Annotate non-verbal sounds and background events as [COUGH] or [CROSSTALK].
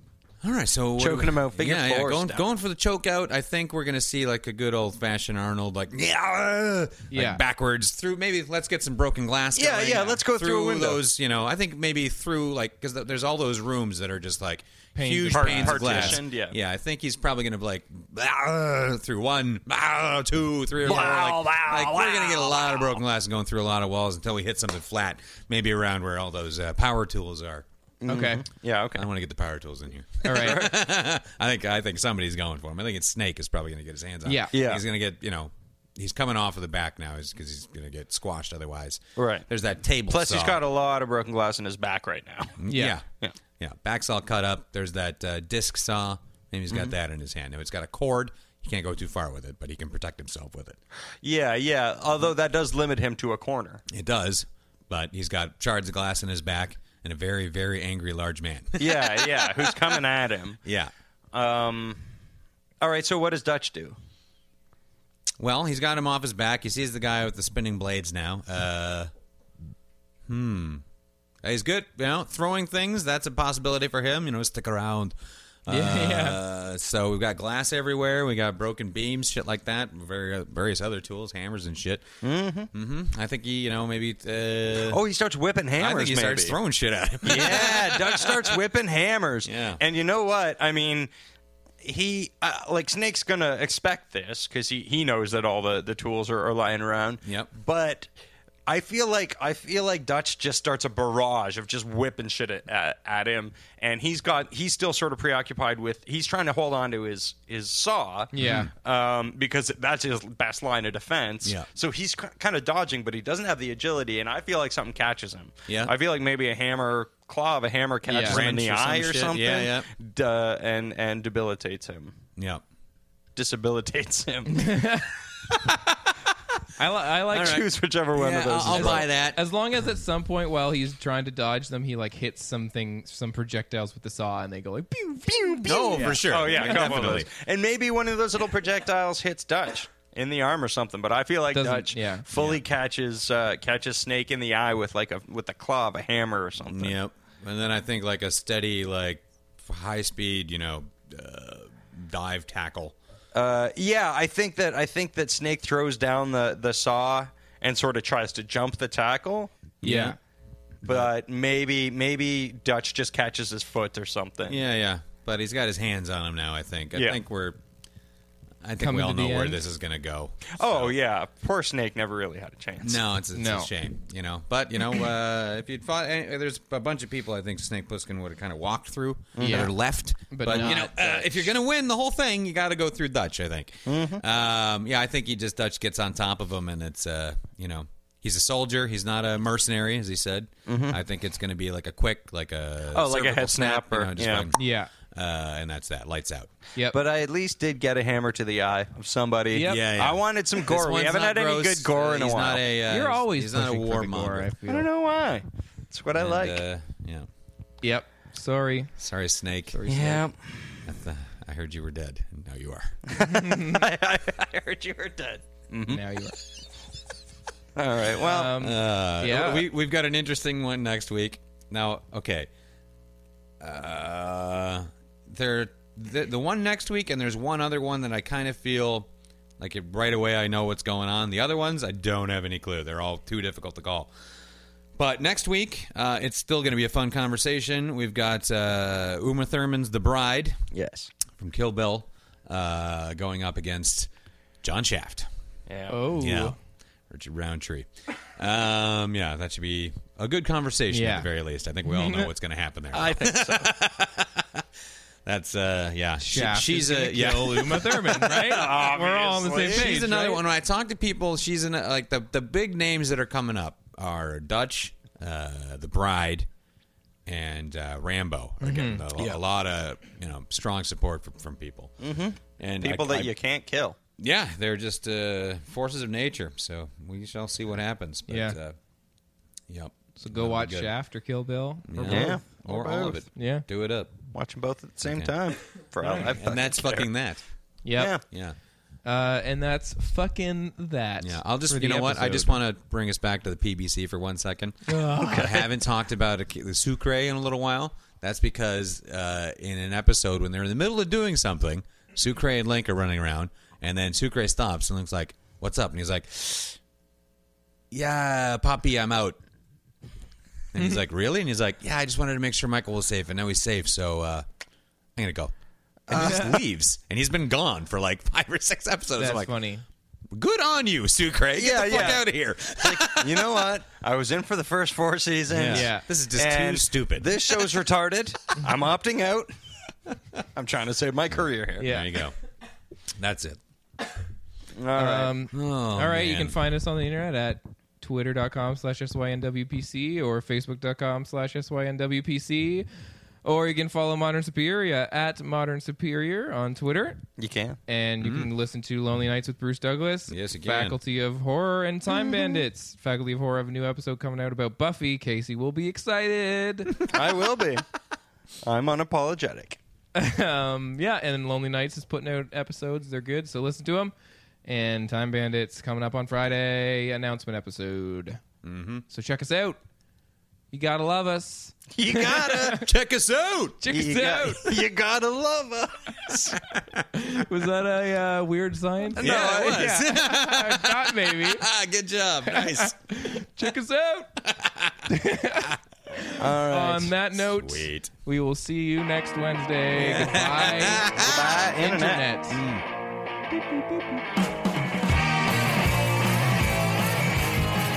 All right, so what Choking do him out, figure yeah, four yeah, going, style. going for the choke out. I think we're gonna see like a good old fashioned Arnold, like yeah, Yeah. like backwards through. Maybe let's get some broken glass. Yeah, going. yeah, let's go through a window. those. You know, I think maybe through like because th- there's all those rooms that are just like Panes huge of glass. panes of glass. Partitioned, yeah. yeah. I think he's probably gonna be like "Ah," through one, "Ah," two, three. or four, Wow, like, wow, like, we're gonna get a wow, lot of broken glass going through a lot of walls until we hit something flat, maybe around where all those uh, power tools are. Mm-hmm. Okay. Yeah. Okay. I want to get the power tools in here. All right. I think I think somebody's going for him. I think it's Snake is probably going to get his hands on. him. Yeah. Yeah. He's going to get you know he's coming off of the back now because he's going to get squashed otherwise. Right. There's that table. Plus, he's saw. got a lot of broken glass in his back right now. [LAUGHS] yeah. Yeah. yeah Back's all cut up. There's that uh, disc saw. Maybe he's got Mm-hmm. that in his hand. Now it's got a cord. He can't go too far with it, but he can protect himself with it. Yeah, yeah. Although that does limit him to a corner. It does, but he's got shards of glass in his back and a very very angry [LAUGHS] large man. Yeah, yeah. Who's coming at him? yeah. Um, all right. So what does Dutch do? Well, he's got him off his back. He sees the guy with the spinning blades now. Uh, hmm. He's good. You know, throwing things, that's a possibility for him. You know, [LAUGHS] stick around. Yeah, yeah. Uh, so we've got glass everywhere. We got broken beams, shit like that. Very, uh, various other tools, hammers and shit. Mm-hmm. mm-hmm. I think he, you know, maybe. Uh, Oh, he starts whipping hammers. I think he maybe. starts throwing shit at him. [LAUGHS] Yeah, Dutch starts whipping hammers. Yeah. And you know what? I mean, he uh, like Snake's gonna expect this because he he knows that all the the tools are, are lying around. Yep. But. I feel like I feel like Dutch just starts a barrage of just whipping shit at, at, at him, and he's got he's still sort of preoccupied with he's trying to hold on to his his saw, Yeah. um, because that's his best line of defense. Yeah. So he's kind of dodging, but he doesn't have the agility, and I feel like something catches him. Yeah. I feel like maybe a hammer, claw of a hammer catches Yeah. him in the Wrench or some eye or shit. something, Yeah, yeah. duh, and and debilitates him, Yep. disabilitates [LAUGHS] him. I, li- I like Choose whichever one Yeah, of those. I'll, I'll is buy right. that. As long as at some point while he's trying to dodge them, he like hits something, some projectiles with the saw, and they go like pew pew. pew. Oh, for sure. Oh yeah, a couple of definitely. those. And maybe one of those little projectiles hits Dutch in the arm or something. But I feel like Doesn't- Dutch yeah. fully catches uh, catches Snake in the eye with like a with the claw of a hammer or something. Yep. And then I think like a steady, like high speed, you know, uh, dive tackle. Uh, yeah, I think that I think that Snake throws down the the saw and sort of tries to jump the tackle, Yeah. but maybe maybe Dutch just catches his foot or something. Yeah, yeah. But he's got his hands on him now. I think. I Yeah. think we're. I think Coming we all to the know where end? this is going to go. Oh yeah, poor Snake never really had a chance. No, it's, it's No. a shame, you know. But you know, uh, if you'd fought, any, there's a bunch of people I think Snake Plissken would have kind of walked through Yeah. that are left. But But, you know, not uh, if you're gonna win the whole thing, you got to go through Dutch. I think. Mm-hmm. Um, yeah, I think he just Dutch gets on top of him, and it's uh, you know. He's a soldier. He's not a mercenary, as he said. Mm-hmm. I think it's going to be like a quick, like a Oh, like a cervical head snap, snap or- you know, just yeah. fucking- Yeah. uh, and that's that. Lights out. Yep. But I at least did get a hammer to the eye of somebody. Yep. Yeah, yeah. I wanted some This gore. We one's haven't not had gross. any good gore Uh, in a he's while. Not a, uh, you're he's- always he's not a pushing for the warmonger. gore, I feel. I don't know why. It's what I And, like. uh, yeah. Yep. Sorry. Sorry, Snake. yeah. I, th- I heard you were dead. and Now you are. [LAUGHS] I, uh, I, [LAUGHS] I heard you were dead. Mm-hmm. Now you are. All right. Well, Um, Uh, yeah. we, we've got an interesting one next week. Now, okay. Uh, there, the, the one next week, and there's one other one that I kind of feel like it, right away I know what's going on. The other ones, I don't have any clue. They're all too difficult to call. But next week, uh, it's still going to be a fun conversation. We've got uh, Uma Thurman's The Bride yes. from Kill Bill uh, going up against John Shaft. Yeah. oh. Yeah. Richard Roundtree. Um, yeah, that should be a good conversation Yeah. at the very least. I think we [LAUGHS] all know what's going to happen there. I think so. [LAUGHS] That's uh, yeah. She- Shaft she's is gonna a yeah. kill Uma Thurman, right? We're all on the same Obviously. page. [LAUGHS] she's another right? one. When I talk to people, she's in a- like the the big names that are coming up are Dutch, uh, the Bride, and uh, Rambo. Mm-hmm. Are getting a, a lot of you know strong support from, from people. Mm-hmm. And I- People I- that you can't kill. yeah, they're just uh, forces of nature. So we shall see what happens. But, Yeah. Uh, yep. So go watch Shaft or Kill Bill. Or both. Yeah. Oh, or, Or all both. of it. Yeah. do it up, Watching both at the same time. For all I fucking and that's care. fucking that. Yep. Yeah, Uh, and that's fucking that. yeah. I'll just for you the know what I episode. just want to bring us back to the PBC for [LAUGHS] one second. I haven't talked about a, the sucre in a little while. That's because uh, in an episode when they're in the middle of doing something, Sucre and Link are running around, and then Sucre stops and Link's like, "What's up?" And he's like, "Yeah, Poppy, I'm out." [LAUGHS] And he's like, "Really?" And he's like, "Yeah, I just wanted to make sure Michael was safe, and now he's safe, so uh, I'm gonna go." And [LAUGHS] he just leaves, and he's been gone for like five or six episodes. Uh, That's I'm like, funny. "Good on you, Sucre. Get Yeah, the fuck yeah. out of here." you know what? I was in for the first four seasons. Yeah. Yeah. This is just and too stupid. This show's retarded. I'm opting out. I'm trying to save my career here. Yeah. There you go. That's it. All right. Um, all right, you Oh, man. can find us on the internet at twitter.com slash synwpc or facebook.com slash synwpc or you can follow modern superior at modern superior on twitter you can. and you can listen to lonely nights with bruce douglas Mm-hmm. Yes, you can. faculty of horror and Mm-hmm. time bandits faculty of horror have a new episode coming out about buffy casey will be excited [LAUGHS] I will be. I'm unapologetic. um, yeah and lonely nights is putting out episodes they're good so listen to them and time bandits coming up on friday announcement episode mm-hmm. so check us out you gotta love us You gotta. Check us out. check you, us out [LAUGHS] got, you gotta love us. was that a uh, weird sign no Yeah, it was. [LAUGHS] i thought maybe Ah, good job. [LAUGHS] Nice. check us out on that note Sweet. we will see you next wednesday goodbye Bye, internet. internet